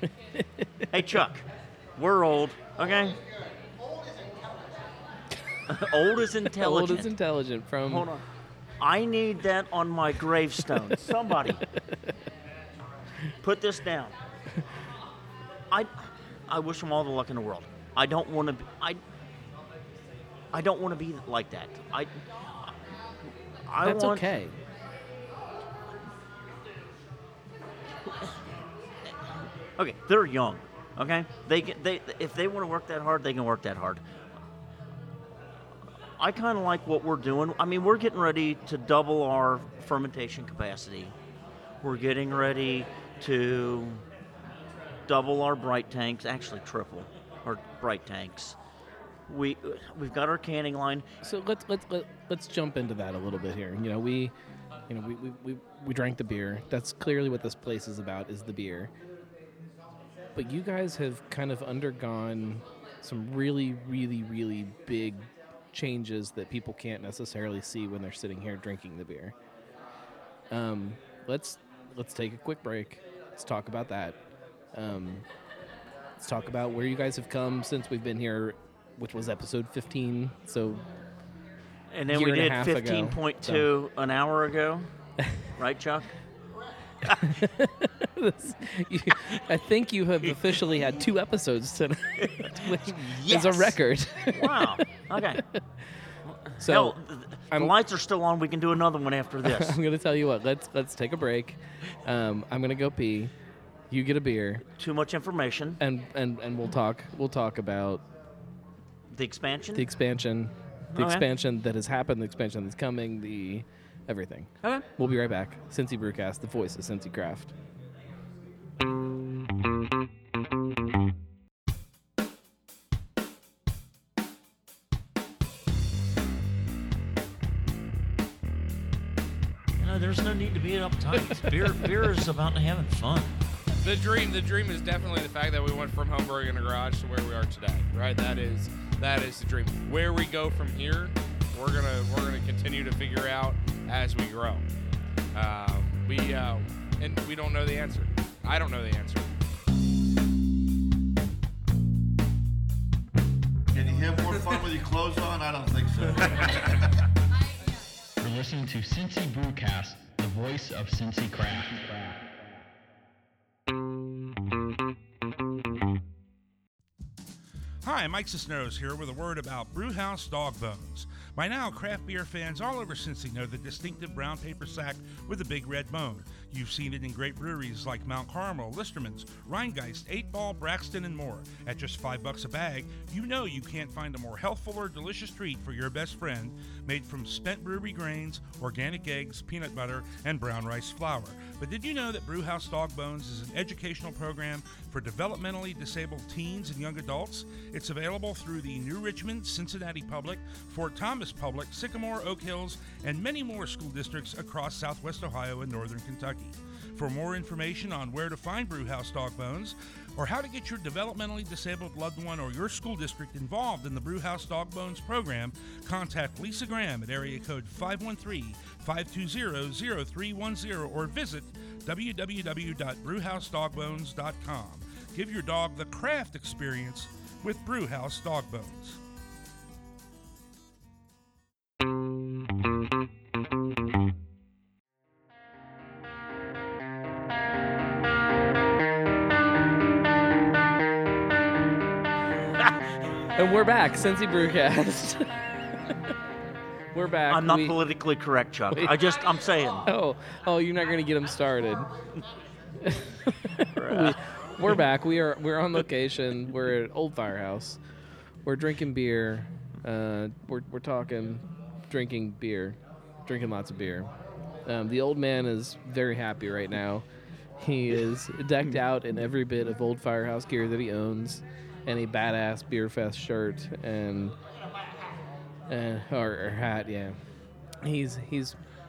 hey, Chuck, we're old, okay? old is intelligent. Old is intelligent from Hold on. I need that on my gravestone. Somebody. Put this down. I I wish them all the luck in the world. I don't want to be I I don't want to be like that. I I That's want okay. Okay, they're young. Okay, they can, they if they want to work that hard, they can work that hard. I kind of like what we're doing. I mean, we're getting ready to double our fermentation capacity. We're getting ready to double our bright tanks, actually triple our bright tanks. We we've got our canning line. So let's let's let, let's jump into that a little bit here. You know, we you know, we, we, we, we drank the beer. That's clearly what this place is about is the beer. But you guys have kind of undergone some really, really, really big changes that people can't necessarily see when they're sitting here drinking the beer. Um, let's let's take a quick break. Let's talk about that. Um, let's talk about where you guys have come since we've been here, which was episode 15. So And then we did half ago, 15.2 an hour ago. right, Chuck? this, you, I think you have officially had two episodes tonight, which is a record. Wow. Okay. so Hell, th- the lights are still on. We can do another one after this. I'm gonna tell you what. Let's let's take a break. Um, I'm gonna go pee. You get a beer, Too much information. and and and we'll talk. We'll talk about The expansion. the expansion, the Okay. expansion that has happened, the expansion that's coming, the everything. okay. We'll be right back. Cincy Brewcast, the voice of Cincy Craft. There's no need to be uptight. beer, beer is about having fun. the dream the dream is definitely the fact that we went from home brewing in a garage to where we are today right that is that is the dream where we go from here we're gonna we're gonna continue to figure out as we grow um, we uh, and we don't know the answer i don't know the answer Can you have more fun with your clothes on? I don't think so. You're listening to Cincy Brewcast, the voice of Cincy Craft. Hi, Mike Cisneros here with a word about Brewhouse Dog Bones. By now, craft beer fans all over Cincy know the distinctive brown paper sack with a big red bone. You've seen it in great breweries like Mount Carmel, Listermann's, Rhinegeist, 8 Ball, Braxton, and more. At just 5 bucks a bag, you know you can't find a more healthful or delicious treat for your best friend, made from spent brewery grains, organic eggs, peanut butter, and brown rice flour. But did you know that Brewhouse Dog Bones is an educational program for developmentally disabled teens and young adults? It's available through the New Richmond, Cincinnati Public, Fort Thomas Public, Sycamore, Oak Hills, and many more school districts across southwest Ohio and northern Kentucky. For more information on where to find Brewhouse Dog Bones, or how to get your developmentally disabled loved one or your school district involved in the Brewhouse Dog Bones program, contact Lisa Graham at area code 513-520-0310 or visit www.brewhousedogbones.com. Give your dog the craft experience with Brewhouse Dog Bones. And we're back, Cincy Brewcast. we're back. I'm not We- politically correct, Chuck. I just I'm saying. Oh, oh, you're not going to get them started. we, we're back. We are we're on location. We're at Old Firehouse. We're drinking beer. Uh, we're we're talking, drinking beer, drinking lots of beer. Um, the old man is very happy right now. He is decked out in every bit of Old Firehouse gear that he owns, and a badass Beer Fest shirt and uh, or, or hat. Yeah, he's he's